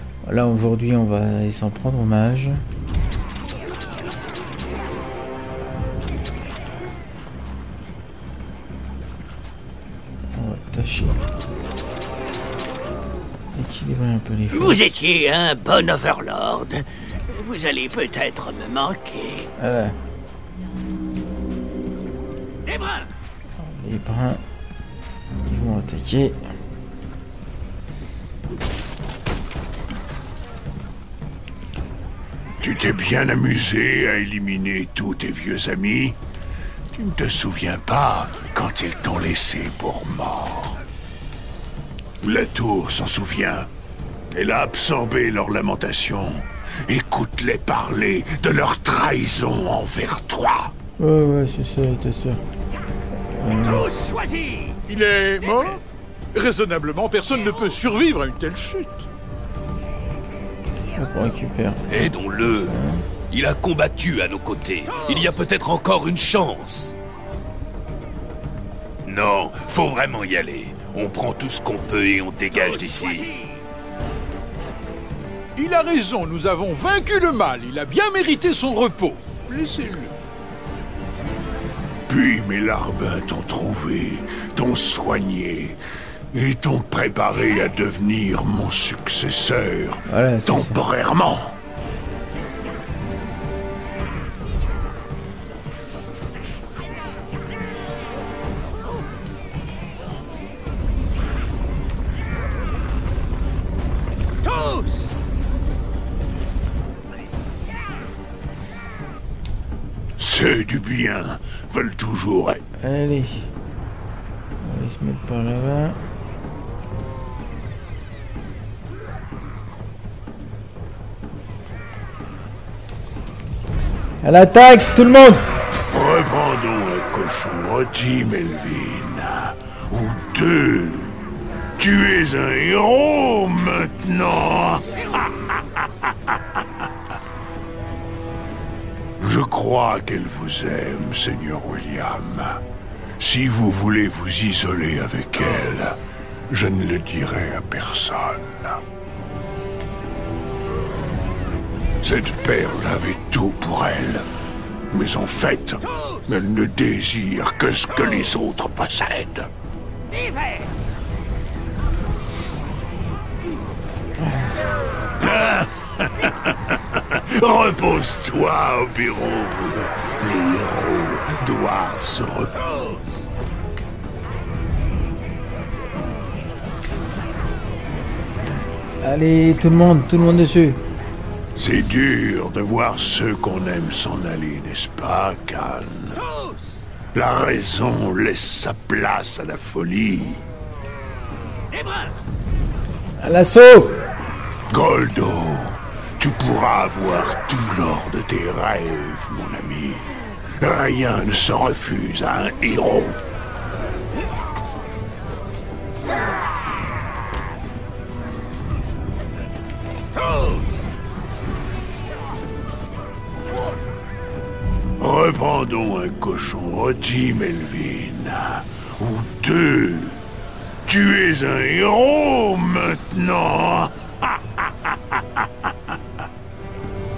Là aujourd'hui on va aller s'en prendre hommage. On va tâcher d'équilibrer un peu les forces. Vous étiez un bon Overlord. Vous allez peut-être me manquer. Voilà, Des brins les brins ils vont attaquer. Tu t'es bien amusé à éliminer tous tes vieux amis Tu ne te souviens pas quand ils t'ont laissé pour mort. La tour s'en souvient. Elle a absorbé leurs lamentations. Écoute-les parler de leur trahison envers toi. Ouais ouais c'est ça, t'es sûr. Tous choisis Il est mort Raisonnablement, personne ne peut survivre à une telle chute. On récupère. Aidons-le. Il a combattu à nos côtés. Il y a peut-être encore une chance. Non, faut vraiment y aller. On prend tout ce qu'on peut et on dégage d'ici. Il a raison, nous avons vaincu le mal. Il a bien mérité son repos. Laissez-le. Puis mes larbins t'ont trouvé, t'ont soigné et t'ont préparé à devenir mon successeur Voilà, c'est ça. temporairement. Tous Ceux du bien veulent toujours être. Allez. Aller se mettre par là-bas. Tout le monde Reprendons un cochon rôti, Melvin. Ou deux. Tu es un héros maintenant. Je crois qu'elle vous aime, Seigneur William. Si vous voulez vous isoler avec elle, je ne le dirai à personne. Cette perle avait tout pour elle. Mais en fait, elle ne désire que ce que les autres possèdent. Repose-toi au bureau. Se. Allez, tout le monde, tout le monde dessus. C'est dur de voir ceux qu'on aime s'en aller, n'est-ce pas, Khan? La raison laisse sa place à la folie. À l'assaut Goldo, tu pourras avoir tout l'or de tes rêves, mon ami. Rien ne se refuse à un héros. Reprendons un cochon rôti, Melvin. Ou deux. Tu es un héros maintenant.